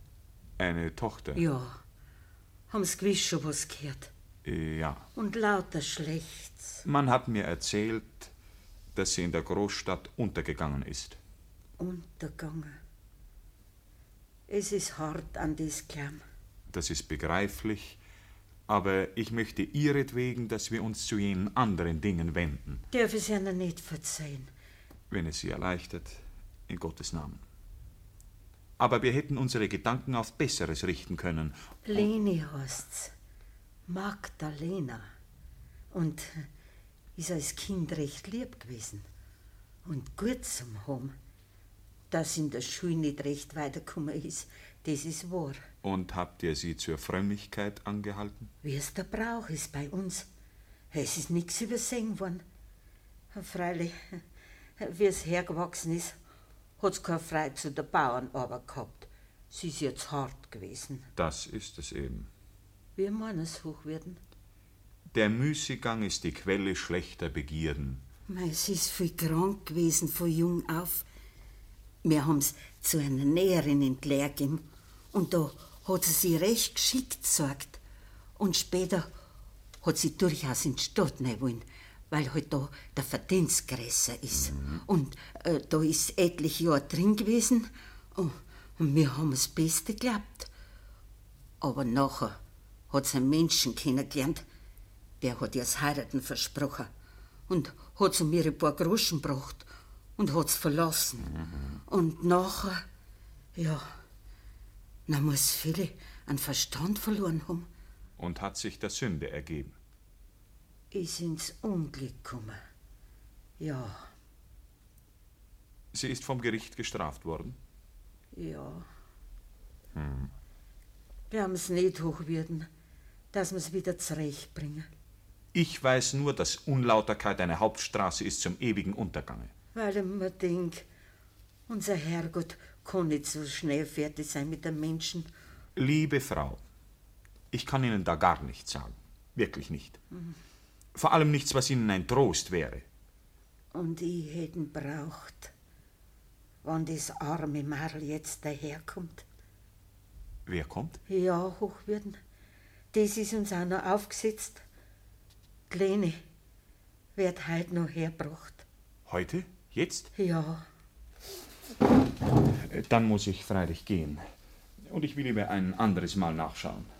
Eine Tochter? Ja, haben's gewiss schon was gehört. Äh, ja. Und lauter Schlechts. Man hat mir erzählt, dass sie in der Großstadt untergegangen ist. Untergangen. Es ist hart an das Klamm. Das ist begreiflich, aber ich möchte ihretwegen, dass wir uns zu jenen anderen Dingen wenden, Darf ich Ihnen nicht verzeihen? wenn es sie erleichtert, in Gottes Namen. Aber wir hätten unsere Gedanken auf Besseres richten können Leni heißt's. Magdalena. Und ist als Kind recht lieb gewesen. Und gut zum Hom. Dass in der Schule nicht recht weitergekommen ist, das ist wahr. Und habt ihr sie zur Frömmigkeit angehalten? Wie es der Brauch ist bei uns. Es ist nichts übersehen worden. Freilich, wie es hergewachsen ist, hat's keine Freude zu der Bauernarbeit gehabt. Sie ist jetzt hart gewesen. Das ist es eben. Wir meinen es hochwerden. Der Müßiggang ist die Quelle schlechter Begierden. Mei, Sie ist viel krank gewesen von jung auf. Wir haben's zu einer Näherin in die Lehre gegeben. Und da hat sie sich recht geschickt gesorgt. Und später hat sie durchaus in die Stadt rein wollen, weil halt da der Verdienst größer ist. Und äh, da ist etliche Jahr drin gewesen. Und wir haben das Beste geglaubt. Aber nachher hat sie einen Menschen kennengelernt, der hat ihr das Heiraten versprochen und hat zu mir ein paar Groschen gebracht und hat's verlassen. Und nachher, ja, na muss viele an Verstand verloren haben. Und hat sich der Sünde ergeben. Ist ins Unglück gekommen. Ja, Sie ist vom Gericht gestraft worden. ja. Wir haben's nicht hochwürden, dass wir's wieder zurechtbringen. Ich weiß nur, dass Unlauterkeit eine Hauptstraße ist zum ewigen Untergange. Weil ich mir denk, unser Herrgott kann nicht so schnell fertig sein mit den Menschen. Liebe Frau, ich kann Ihnen da gar nichts sagen. Wirklich nicht. Vor allem nichts, was Ihnen ein Trost wäre. Und ich hätten braucht, wann das arme Marl jetzt daherkommt. Wer kommt? Ja, Hochwürden, das ist uns auch noch aufgesetzt. Kleine wird heut noch hergebracht. Heute? Jetzt? Ja, Äh, Dann muss ich freilich gehen. Und ich will lieber ein anderes Mal nachschauen.